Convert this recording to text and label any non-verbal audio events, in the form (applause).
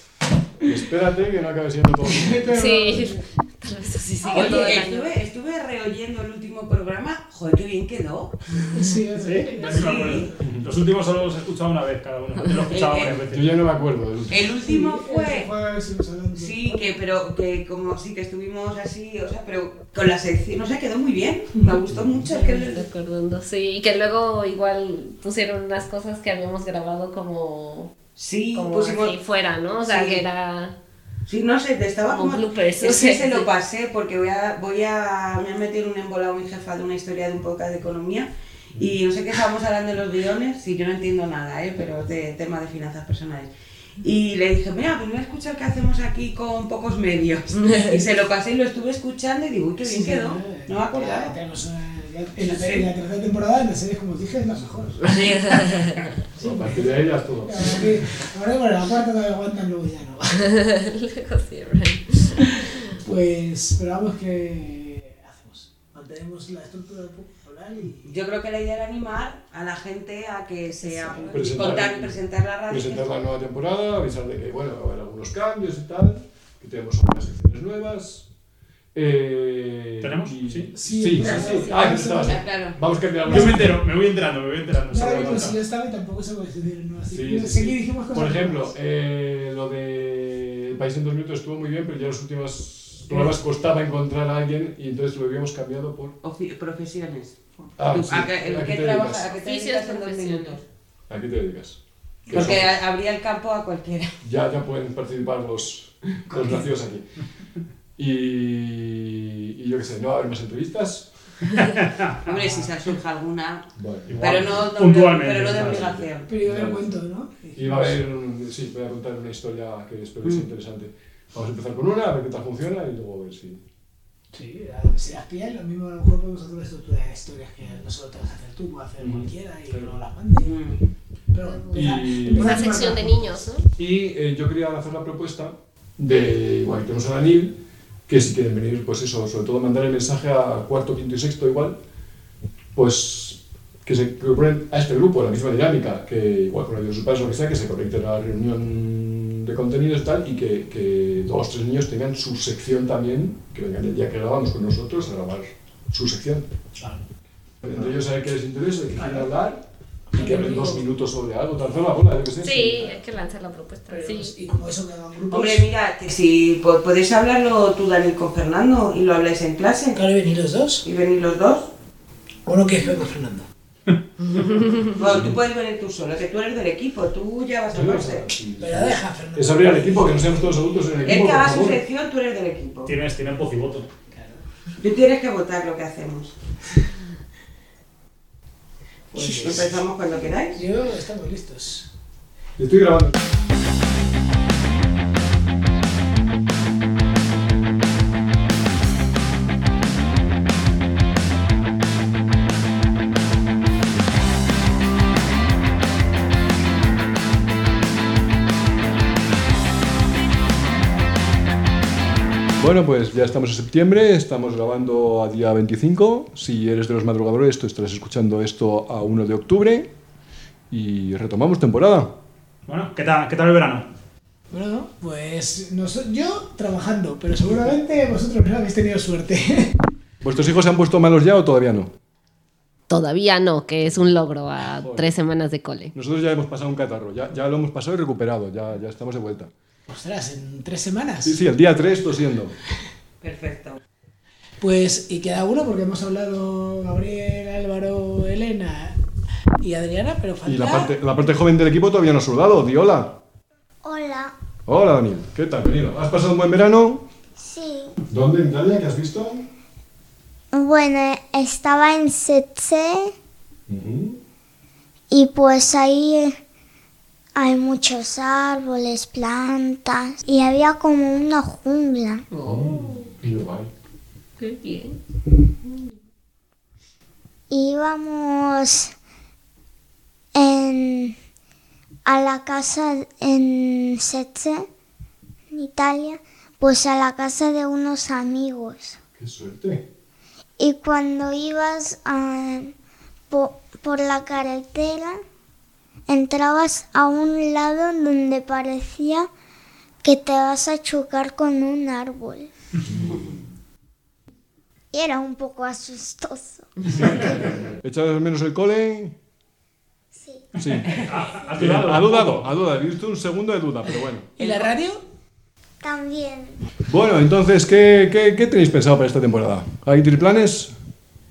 Espérate que no acabe siendo todo. Sí, tal vez así sigue todo Oye, eh, el año. estuve, estuve reoyendo el último programa. Joder, qué bien quedó. Sí, es ¿Sí? Ya sí me acuerdo. Los últimos solo los he escuchado una vez cada uno. Yo los he escuchado varias Yo veces. ya no me acuerdo del último. El último ese fue. fue excelente. Sí, que pero que como sí que estuvimos así, o sea, pero con la sección, no sé, quedó muy bien. Me gustó mucho. Es que Me estoy acordando, sí, y que luego igual pusieron unas cosas que habíamos grabado como, sí, como pusimos, aquí fuera, ¿no? O sea, sí. que era... (laughs) Sí, no sé, te estaba Como como... bloopers, es o que sea, se lo sí. pasé porque voy a, voy a... Me han metido en un embolado mi jefa de una historia de un podcast de economía y no sé qué estábamos hablando de los guiones y yo no entiendo nada, ¿eh? pero de tema de finanzas personales. Y le dije, mira, pues voy a escuchar qué hacemos aquí con pocos medios. Y se lo pasé y lo estuve escuchando y digo, uy, qué bien Sí, quedó. eh, No me acordaba. tenemos, eh, En la, en la tercera temporada, en la serie, como os dije, es la mejor. A partir de ahí ya es todo. Ahora, sí, ahora, bueno, la cuarta todavía aguantan, luego ya no. luego siempre. Pues, pero vamos que hacemos. Mantenemos la estructura hablar y... Yo creo que la idea era animar a la gente a que se apunte- Presentar- contar y presentar la radio. Presentar la nueva temporada, avisar de que bueno, va a haber algunos cambios y tal, que tenemos algunas secciones nuevas. Eh, ¿Tenemos? y- Sí. Sí, sí, sí. Ah, que estabas. Ah, claro. Vamos a cambiar Yo me algunas. entero, me voy enterando, me voy enterando. Ya sobre vimos, la marcha. si yo estaba y tampoco se puede decidir, ¿no? Así Sí, que sí, seguí, sí. dijimos cosas Por ejemplo, nuevas. eh, lo de El País en dos minutos estuvo muy bien, pero ya los últimos programas costaba encontrar a alguien y entonces lo habíamos cambiado por. Ofi- profesiones. Ah, Tú, sí, ¿A qué, ¿a en qué qué te trabajas? dedicas? ¿A qué te Oficios, dedicas en dos profesiones. minutos? ¿A qué te dedicas? ¿Qué Porque son? a- abría el campo a (laughs) cualquiera. ya, ya pueden participar los, los nacidos aquí. Y, y yo qué sé, no va a haber más entrevistas. Hombre, si se surja alguna. Bueno, Igual. Pero no de, Puntualmente, pero no de claro. obligación. Pero yo me cuento, ¿no? Y va a haber, un- sí, voy a contar una historia que espero Mm. que sea interesante. Vamos a empezar con una, a ver qué tal funciona y luego a ver si. Sí, a- si las pillas, lo mismo a lo mejor podemos hacer una estructura de historias que no solo te vas a hacer tú, puede hacer Mm. cualquiera y luego las mande. Mm. Pero bueno, Y- empezar- Una empezar por sección de acá. niños, ¿no? Y eh, yo quería hacer la propuesta de, igual que tenemos a Daniel, que si quieren venir, pues eso, sobre todo mandar el mensaje a cuarto, quinto y sexto igual, pues que se incorporen a este grupo, la misma dinámica, que igual con la de sus padres o lo que sea, que se conecten a la reunión de contenidos y tal, y que, que dos o tres niños tengan su sección también, que vengan el día que grabamos con nosotros a grabar su sección. Claro. Entre ellos saber qué les interesa, de qué quieren Claro. hablar, y que hablen dos minutos sobre algo, tal vez la bola, yo qué sé. Sí, hay que lanzar la propuesta, Pero, sí. Y como eso quedan grupos. Pues, Hombre, mira, que si po- podéis hablarlo tú, Daniel, con Fernando y lo habláis en clase claro, venir los dos. y venís los dos. Uno que es con Fernando. Bueno, tú puedes venir tú solo, que tú eres del equipo, tú ya vas a base. Sí, Pero deja, Fernando. Es abrir al equipo, que no seamos todos adultos en el El equipo. que por haga su favor. sección, tú eres del equipo. Tienes, tienes voz y voto. Claro. Tú tienes que votar lo (laughs) que hacemos. Pues- Empezamos cuando queráis. Yo estamos listos. Estoy grabando. Bueno, pues ya estamos en septiembre, estamos grabando a día 25. Si eres de los madrugadores, tú estarás escuchando esto a 1 de octubre. Y retomamos temporada. Bueno, ¿qué tal, qué tal el verano? Bueno, pues noso- yo trabajando, pero seguramente vosotros no habéis tenido suerte. (laughs) ¿Vuestros hijos se han puesto malos ya o todavía no? Todavía no, que es un logro a Joder. tres semanas de cole. Nosotros ya hemos pasado un catarro, ya, ya lo hemos pasado y recuperado, ya, ya estamos de vuelta. Ostras, en tres semanas. Sí, sí, el día 3 tosiendo. Perfecto. Pues, y queda uno porque hemos hablado Gabriel, Álvaro, Elena y Adriana, pero falta. Y la parte, la parte joven del equipo todavía no ha saludado, di hola. Hola, Hola, Daniel. ¿Qué tal? Bienvenido. ¿Has pasado un buen verano? sí. ¿Dónde, en Italia? ¿Qué has visto? Bueno, estaba en Setse y pues ahí hay muchos árboles, plantas y había como una jungla. Oh. Y Dubai. Qué bien. Íbamos en, a la casa en Setse, en Italia, pues a la casa de unos amigos. Qué suerte. Y cuando ibas ah, po- por la carretera, entrabas a un lado donde parecía que te vas a chocar con un árbol. Y era un poco asustoso. ¿Echabas de menos el cole? Sí. Sí. ¿Has dudado? Ha dudado, ha dudado. He visto un segundo de duda, pero bueno. ¿Y la radio? También. Bueno, entonces, ¿qué, qué, qué tenéis pensado para esta temporada? ¿Hay triplanes?